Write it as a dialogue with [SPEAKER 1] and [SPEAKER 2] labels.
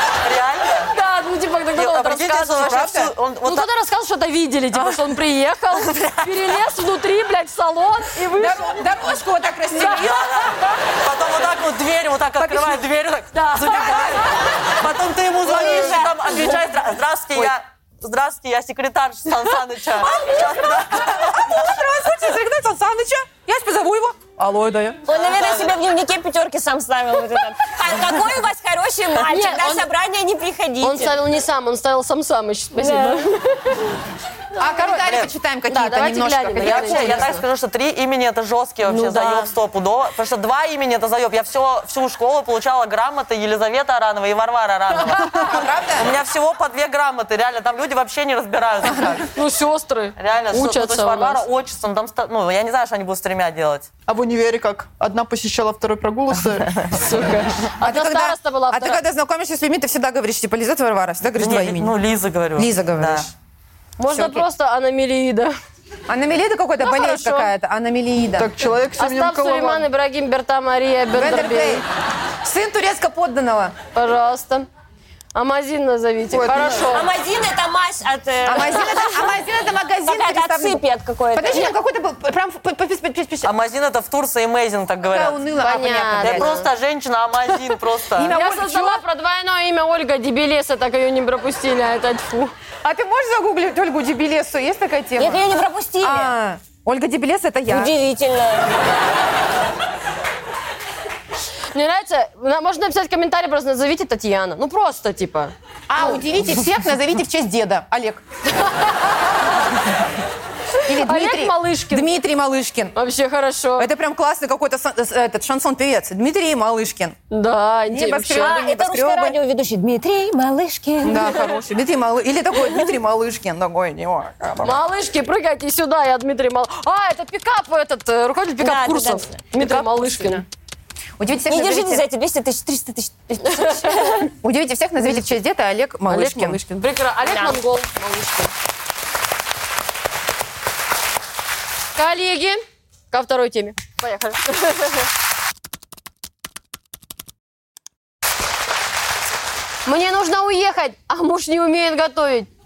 [SPEAKER 1] Реально?
[SPEAKER 2] Да, ну типа кто-то
[SPEAKER 1] И,
[SPEAKER 2] вот
[SPEAKER 1] а прикиньте, что
[SPEAKER 2] рассказывал.
[SPEAKER 1] он вообще всю- он
[SPEAKER 2] Ну
[SPEAKER 1] вот так-
[SPEAKER 2] кто-то рассказывал, что это видели, типа что он приехал, перелез внутри, блядь, в салон и вышел.
[SPEAKER 3] Дор- Дорожку вот так расстелила.
[SPEAKER 1] Потом вот так вот дверь, вот так открывает дверь, вот так
[SPEAKER 2] Да.
[SPEAKER 1] задевает. Потом ты ему звонишь, и там отвечаешь, «Здра- здравствуйте, я... Здравствуйте, я секретарь Сан Саныча.
[SPEAKER 3] Здравствуйте, Сергей Сан Саныча. Я позову его. Алло, это я.
[SPEAKER 4] Он, наверное, себе в дневнике пятерки сам ставил. вот этот. А Какой у вас хороший мальчик,
[SPEAKER 2] Нет,
[SPEAKER 4] на
[SPEAKER 2] он-
[SPEAKER 4] собрание не
[SPEAKER 2] Он
[SPEAKER 4] приходите.
[SPEAKER 2] ставил не сам, он ставил сам Самыч. Спасибо.
[SPEAKER 3] А комментарии
[SPEAKER 1] Блин.
[SPEAKER 3] почитаем какие-то
[SPEAKER 2] давайте
[SPEAKER 3] немножко.
[SPEAKER 2] глянем.
[SPEAKER 1] Я
[SPEAKER 2] Я
[SPEAKER 1] вообще, я
[SPEAKER 2] интересно.
[SPEAKER 1] так скажу, что три имени это жесткий вообще
[SPEAKER 2] Ну да.
[SPEAKER 1] заеб стопудово. Потому что два имени это заеб. Я все, всю школу получала грамоты Елизавета Аранова и Варвара Аранова.
[SPEAKER 3] А Правда?
[SPEAKER 1] У меня всего по две грамоты, реально. Там люди вообще не разбираются. как.
[SPEAKER 2] Ну, сестры.
[SPEAKER 1] Реально, что- ну, то есть
[SPEAKER 2] Учатся у
[SPEAKER 1] Варвара
[SPEAKER 2] нас.
[SPEAKER 1] отчеством, там, ста- ну, я не знаю, что они будут с тремя делать.
[SPEAKER 5] А в универе как? Одна посещала, второй прогулась.
[SPEAKER 2] Сука. Одна
[SPEAKER 3] когда-
[SPEAKER 2] староста была,
[SPEAKER 3] А ты
[SPEAKER 2] вторая.
[SPEAKER 3] когда знакомишься с людьми, ты всегда говоришь, типа, Лиза это Варвара, всегда говоришь
[SPEAKER 1] Не,
[SPEAKER 3] два
[SPEAKER 1] Ли-
[SPEAKER 3] имени.
[SPEAKER 1] Ну, Лиза, говорю.
[SPEAKER 3] Лиза говоришь.
[SPEAKER 2] Можно
[SPEAKER 3] всё, окей.
[SPEAKER 2] просто Анамелиида.
[SPEAKER 3] Аномелида А какой-то
[SPEAKER 2] Ну,
[SPEAKER 3] болезнь
[SPEAKER 2] хорошо.
[SPEAKER 3] какая-то, а аномелиида.
[SPEAKER 5] Так, человек с именем
[SPEAKER 2] Остап Сулейман,
[SPEAKER 5] Колован.
[SPEAKER 2] Ибрагим, Берта, Мария, Бендербей.
[SPEAKER 3] Бендербей. Сын турецко подданного.
[SPEAKER 2] Пожалуйста. Амазин назовите.
[SPEAKER 5] Ой, это
[SPEAKER 2] Хорошо.
[SPEAKER 4] Амазин это мазь от... э,
[SPEAKER 3] Амазин А это, Амазин это магазин
[SPEAKER 4] какая-то от
[SPEAKER 3] переставной.
[SPEAKER 4] сыпи от какой-то.
[SPEAKER 3] Подожди, там какой-то был, э, прям, п- п- п- п- п- п-
[SPEAKER 1] Амазин это в Турции amazing, так
[SPEAKER 3] такая
[SPEAKER 1] говорят.
[SPEAKER 3] унылая. А,
[SPEAKER 2] А, Понятно.
[SPEAKER 1] Да
[SPEAKER 3] понятно. блядь.
[SPEAKER 1] просто женщина Амазин, просто.
[SPEAKER 2] Я
[SPEAKER 3] Ольга,
[SPEAKER 2] создала про двойное имя Ольга Дебелеса, так ее не пропустили, а это тьфу.
[SPEAKER 3] А ты можешь загуглить Ольгу Дебелесу? Есть такая
[SPEAKER 4] Нет,
[SPEAKER 3] тема?
[SPEAKER 4] ее не пропустили.
[SPEAKER 3] А, Ольга Дебелес это я.
[SPEAKER 4] Удивительно.
[SPEAKER 2] Мне нравится, на- можно написать комментарий, просто назовите Татьяна. Ну просто, типа.
[SPEAKER 4] Ну.
[SPEAKER 3] А, удивите всех, назовите в честь деда. Олег. Или
[SPEAKER 2] Олег
[SPEAKER 3] Дмитрий.
[SPEAKER 2] Малышкин.
[SPEAKER 3] Дмитрий Малышкин.
[SPEAKER 2] Вообще хорошо.
[SPEAKER 3] Это прям классный какой-то сан- э, этот шансон-певец. Дмитрий Малышкин.
[SPEAKER 2] Да,
[SPEAKER 3] Небо
[SPEAKER 2] интересно.
[SPEAKER 3] скрывает.
[SPEAKER 4] А,
[SPEAKER 3] Небоскребы.
[SPEAKER 4] это русская радиоведущий Дмитрий Малышкин.
[SPEAKER 3] Да, хороший. Дмитрий Малы... Или такой Дмитрий Малышкин. Такой, не о, а, ба-
[SPEAKER 2] Малышки, прыгайте сюда, я Дмитрий Мал... А, это пикап этот, э, руководитель
[SPEAKER 4] Да, да,
[SPEAKER 2] пикап-курсов.
[SPEAKER 4] да.
[SPEAKER 2] Дмитрий Малышкин.
[SPEAKER 3] Удивите всех,
[SPEAKER 4] Не
[SPEAKER 3] назовите-
[SPEAKER 4] держите за эти 200 тысяч, 300 тысяч.
[SPEAKER 3] Удивите всех, назовите в честь деда Олег
[SPEAKER 2] Олег
[SPEAKER 3] Малышкин.
[SPEAKER 2] Малышкин. Прекрасно. Олег
[SPEAKER 4] Да.
[SPEAKER 2] Монгол. Малышкин. Коллеги, ко второй теме. Поехали. Мне нужно уехать, а муж не умеет готовить.